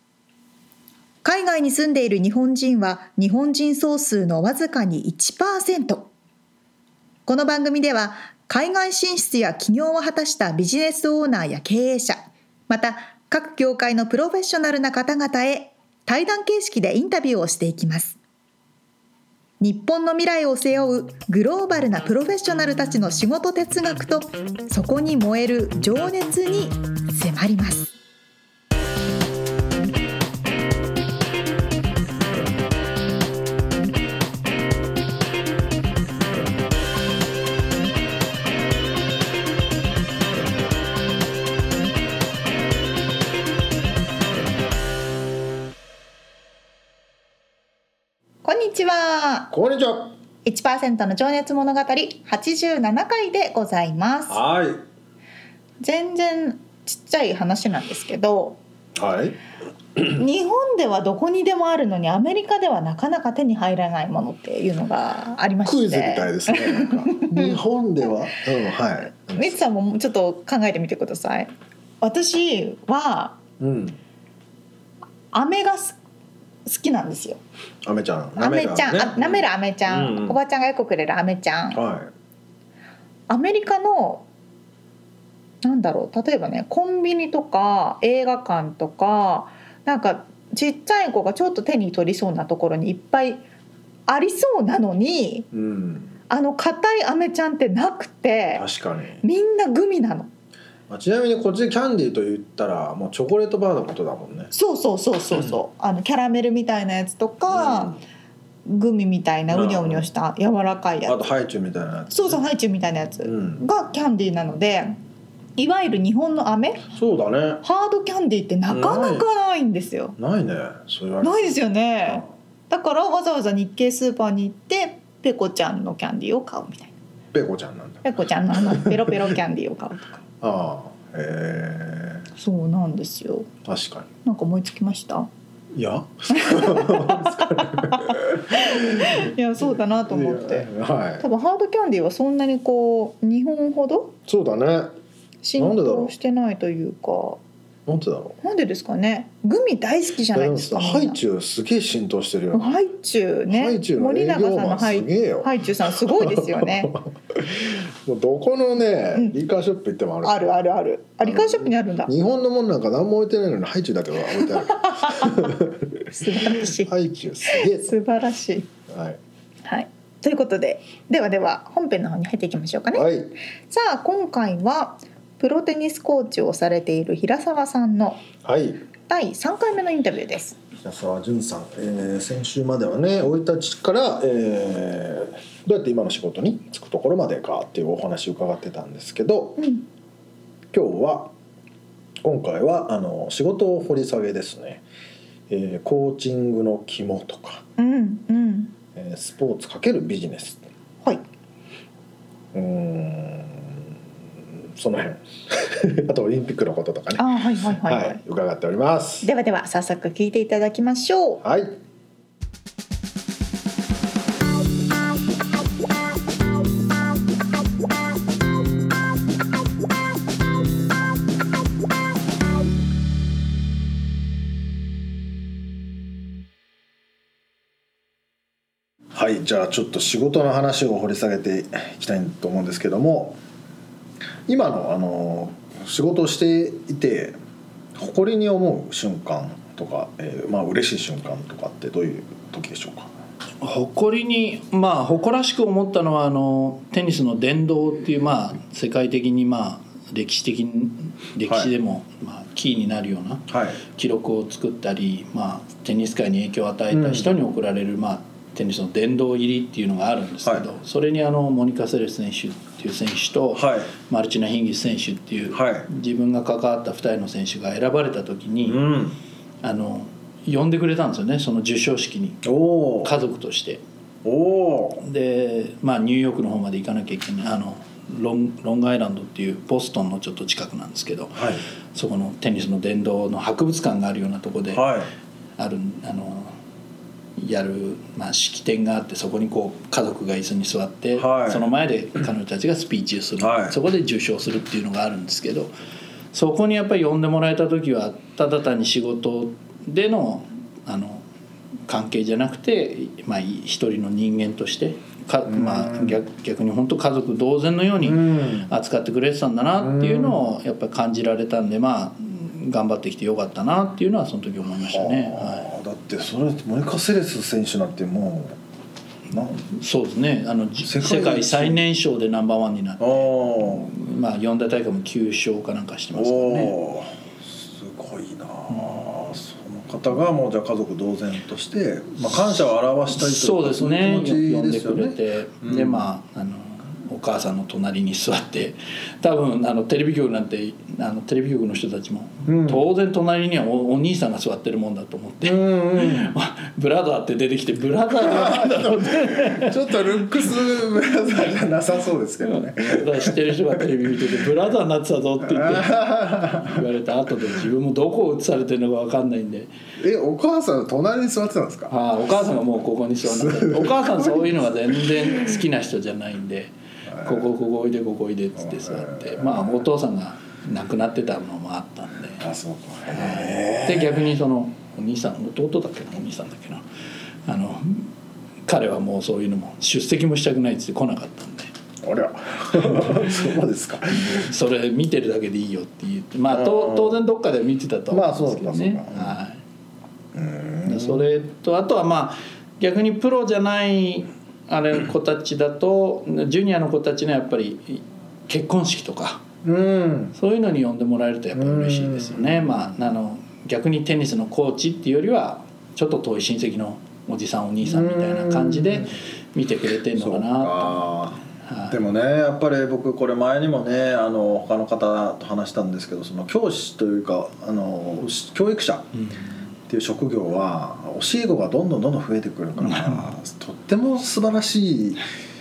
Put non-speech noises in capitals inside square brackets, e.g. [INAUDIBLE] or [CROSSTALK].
海外に住んでいる日本人は日本人総数のわずかに1%この番組では海外進出や起業を果たしたビジネスオーナーや経営者また各業界のプロフェッショナルな方々へ対談形式でインタビューをしていきます日本の未来を背負うグローバルなプロフェッショナルたちの仕事哲学とそこに燃える情熱に迫りますこんにちはこんにちは。 1%の情熱物語87回でございますはい。全然ちっちゃい話なんですけどはい。日本ではどこにでもあるのにアメリカではなかなか手に入らないものっていうのがありましてクイズみたいですね。なんか日本では、うん、はい。ミツさんもちょっと考えてみてください私はうん。飴がす好きなんですよアメちゃん。飴ちゃん、あなめらる飴ちゃん、うんおばちゃんがよくくれる飴ちゃんはアメリカのなんだろう例えばねコンビニとか映画館とかなんかちっちゃい子がちょっと手に取りそうなところにいっぱいありそうなのにい。うん。あの硬い飴ちゃんってなくて確かに。みんなグミなのまあちなみにこっちでキャンディーと言ったら、もうチョコレートバーのことだもんね。そうそうそうそうそう、あのキャラメルみたいなやつとか、グミみたいなうんうにょうにょした柔らかいうん、あやとハイチュウみたいなやつつ。そうそうハイチュウみたいなやうつん。がキャンディーなのでいわゆる日本の飴そうだね。ハードキャンディーってなかなかないんですよ。ないね。そう言われないですよたらね。だからわざわざ日系スーパーに行ってペコちゃんのキャンディーを買うみたいな。ペコちゃんなんだ。ペコちゃんのあのペロペロキャンディーを買うと [LAUGHS] か。ああ。へえ。そうなんですよ。確かなんか思いつきました。に。いや。いやそうだなと思っいやて。は多分ハードキャンディーはそんなにこう日本ほどい。そうだね。浸なんでだろ透うしてないというか。なんてだろう。なんでですかね。グミ大好きじゃないですか。でみもんさなハイチュウすげえ浸透してるよね。ハイチュウね。ハイチュウの森営永さん業マのンハすイげえよ。ハイチュウさんすごいですよね。 [LAUGHS] もうどこのね、うんリカーショップ行ってもある。あるあるある。あ、のリカーショップにあるんだ。日本のもんなんか何も置いてないのにハイチュウだけは置いてあ [LAUGHS] る。素晴らしい。ハイチュウすげえ。素晴らしい。はい。はい。ということで、ではでは本編の方に入っていきましょうかね。はい。さあ、今回はプロテニスコーチをされている平沢さんのはい。第3回目のインタビューです。平沢淳さん、えー先週まではね生い立ちから、えーどうやって今の仕事に就くところまでかっていうお話を伺ってたんですけどうん。今日は今回はあの仕事を掘り下げですね、えーコーチングの肝とか、うん。うん。えースポーツ×ビジネスはい。うーんその辺 [LAUGHS] あとオリンピックのこととかねあ、はいはいはい、ははいい、伺っておりますではでは、早速聞いていただきましょう。はいはいじゃあちょっと仕事の話を掘り下げていきたいと思うんですけども今のあの仕事をしていて誇りに思う瞬間とか、えーまあ嬉しい瞬間とかってどういう時でしょうか誇りにまあ誇らしく思ったのはあのテニスの殿堂っていうまあ世界的にまあ歴史的に歴史でも、まあ、キーになるようなはい記録を作ったり、まあ、テニス界に影響を与えた人に贈られる、まあ、テニスの殿堂入りっていうのがあるんですけど、はいそれにあのモニカ・セレス選手っていう選手と、はいマルチナ・ヒンギス選手っていう、はい自分が関わった2人の選手が選ばれた時に、んあの呼んでくれたんですよねその授賞式におー家族として。おおで、まあ、ニューヨークの方まで行かなきゃいけないあのロンロングアイランドっていうボストンのちょっと近くなんですけどはいそこのテニスの殿堂の博物館があるようなとこで、はいあるあのやる、まあ、式典があってそこにこう家族が椅子に座って、はいその前で彼女たちがスピーチをする、はいそこで受賞するっていうのがあるんですけどそこにやっぱり呼んでもらえた時はただ単に仕事でのあの関係じゃなくて、まあ、い一人の人間としてか、まあ、逆逆に本当家族同然のようにうん扱ってくれてたんだなっていうのをやっぱり感じられたんでまあ頑張ってきてよかったなっていうのはその時思いましたね。あはーだってそれモニカ・セレス選手なんてもうなんい、そうですねあのじ世世界一界最年少でナンバーワンになってあ、おまあ、四大大会も9勝かなんかしてますからね。おーすごいなあ、その方がもうじゃあ家族同然として、まあ、感謝を表したいといそうかですねそういう気呼持ちでんですよくれねて、うんでまああのお母さんの隣に座って多分あのテレビ局なんてあのテレビ局の人たちも、うん当然隣にはおお兄さんが座ってるもんだと思って、うんうん [LAUGHS] ブラザーって出てきてブラザーなんだと思ってちょっとルックスブラザーじゃなさそうですけどねブラザ [LAUGHS] ー知ってる人がテレビ見ててブラザーになってたぞって言って言われた後で自分もどこを映されてるのか分かんないんでえお母さんの隣に座ってたんですかああお母さんがもうここに座っててお母さんそういうのが全然好きな人じゃないんで「ここここおいでここおいで」っつって座ってまあお父さんが亡くなってたのもあったんで。あそうかで逆にそのお兄さん弟だっけなお兄さんだっけなあの彼はもうそういうのも出席もしたくないっつって来なかったんでありゃ [LAUGHS] そうですかそれ見てるだけでいいよって言ってまあとうん当然どっかで見てたとは思うんですけどまあねそうかそうかはいでそれとあとはまあ逆にプロじゃないあれ子たちだとジュニアの子たちのやっぱり結婚式とかうんそういうのに呼んでもらえるとやっぱ嬉しいですよね。まあ、あの逆にテニスのコーチっていうよりはちょっと遠い親戚のおじさんお兄さんみたいな感じで見てくれてるのそかうなと。かはいでもねやっぱり僕これ前にもねあの他の方と話したんですけどその教師というかあの教育者うんっていう職業は教え子がどんどんどんどん増えてくるからとっても素晴らしい